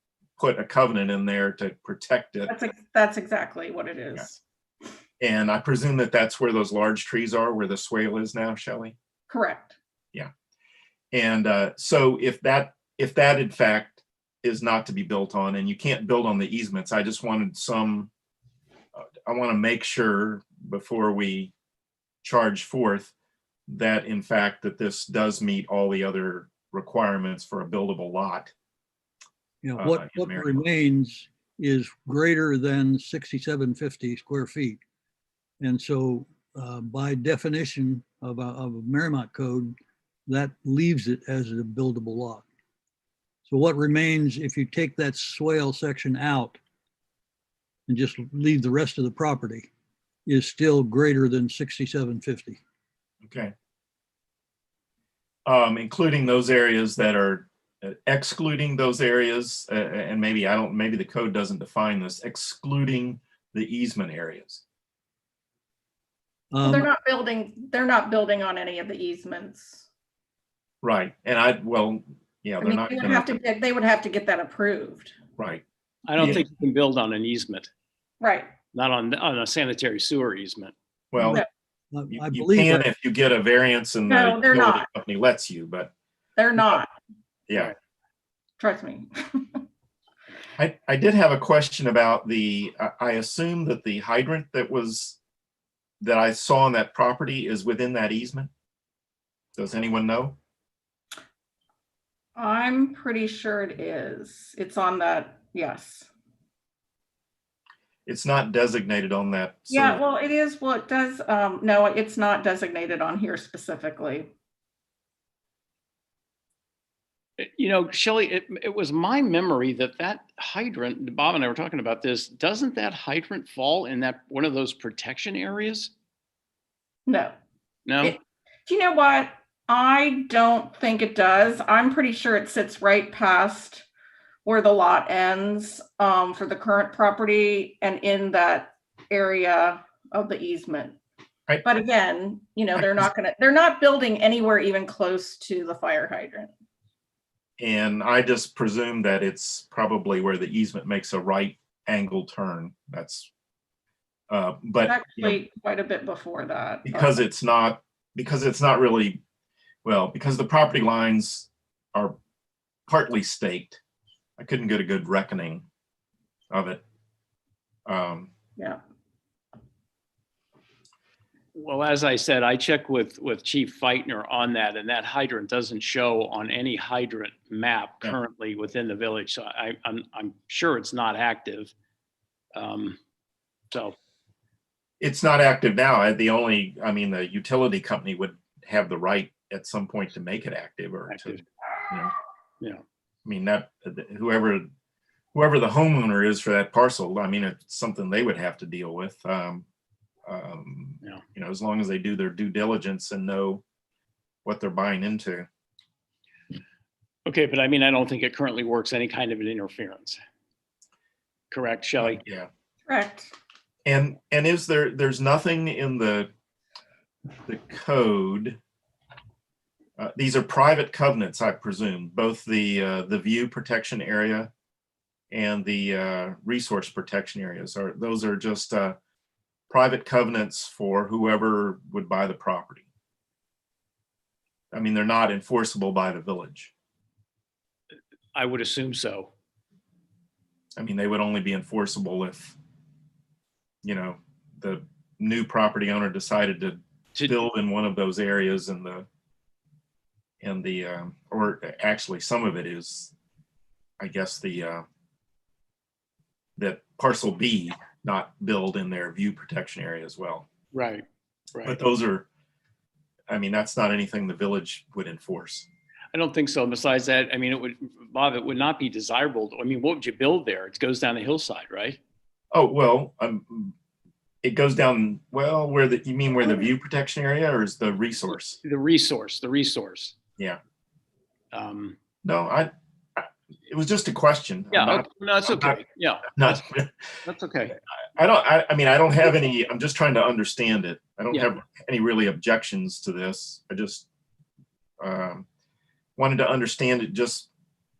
put a covenant in there to protect it. That's, ex- that's exactly what it is. And I presume that that's where those large trees are, where the swale is now, Shelley? Correct. And uh, so if that, if that in fact is not to be built on and you can't build on the easements, I just wanted some, uh, I want to make sure before we charge forth that in fact that this does meet all the other requirements for a buildable lot. You know, Uh, what, in what Maryland. remains is greater than sixty-seven fifty square feet. And so uh, by definition of, a- of a Merrimack code, that leaves it as a buildable lot. So what remains, if you take that swale section out and just leave the rest of the property, is still greater than sixty-seven fifty. Okay. Um, including those areas that are uh, excluding those areas, uh, uh, and maybe I don't, maybe the code doesn't define this, excluding the easement areas. Well, They're Um, not building, they're not building on any of the easements. Right, and I, well, yeah, Oh, I they're mean, not they would gonna, have to, get- they would have to get that approved. right, I don't Yeah. think you can build on an easement, Right. not on, on a sanitary sewer easement. well, No, Um, you I I you believe, can that- if you get a variance and the No, they're utility not. company lets you, but, They're not. yeah. Trust me. I, I did have a question about the, I, I assume that the hydrant that was, that I saw on that property is within that easement? Does anyone know? I'm pretty sure it is. It's on that, yes. It's not designated on that. Yeah, survey. well, it is, well, it does, um, no, it's not designated on here specifically. It- You know, Shelley, it, it was my memory that that hydrant, Bob and I were talking about this, doesn't that hydrant fall in that, one of those protection areas? No. No? It- Do you know what? I don't think it does. I'm pretty sure it sits right past where the lot ends um, for the current property and in that area of the easement. Right. But again, you know, they're not gonna, they're not building anywhere even close to the fire hydrant. And I just presume that it's probably where the easement makes a right angle turn. That's, uh, but you know, Actually, quite a bit before that. because it's not, because it's not really, well, because the property lines are partly staked. I couldn't get a good reckoning of it. Um, Yeah, Well, as I said, I checked with, with Chief Feitner on that, and that hydrant doesn't show on any hydrant map Yeah. currently within the village, so I, I'm, I'm sure it's not active. Um, So, It's not active now. I- The only, I mean, the utility company would have the right at some point to make it active or to active, Yeah. you know. I mean, that whoever, whoever the homeowner is for that parcel, I mean, it's something they would have to deal with. Um, um, Yeah. you know, as long as they do their due diligence and know what they're buying into. Okay, but I mean, I don't think it currently works any kind of an interference. Correct, Shelley? Yeah. correct. And, and is there, there's nothing in the, the code. Uh, these are private covenants, I presume, both the, uh, the view protection area and the, uh, resource protection areas are, those are just, uh, private covenants for whoever would buy the property. I mean, they're not enforceable by the village. I would assume so. I mean, they would only be enforceable if, you know, the new property owner decided to To- build in one of those areas and the, and the, um, or actually some of it is, I guess, the, uh, that parcel B not build in their view protection area as well. Right, But right. those are, I mean, that's not anything the village would enforce. I don't think so. And Besides that, I mean, it would, Bob, it would not be desirable. I mean, what would you build there? It goes down a hillside, right? Oh, well, um, it goes down, well, where the, you mean where the view protection area or is the resource? The resource, the resource. Yeah. Um, No, I, I- it was just a question. I'm yeah, not- okay, no, that's I'm not- okay. Yeah, Not, that's okay. I don't, I, I mean, I don't have any, I'm just trying to understand it. I don't Yeah. have any really objections to this. I just um, wanted to understand it just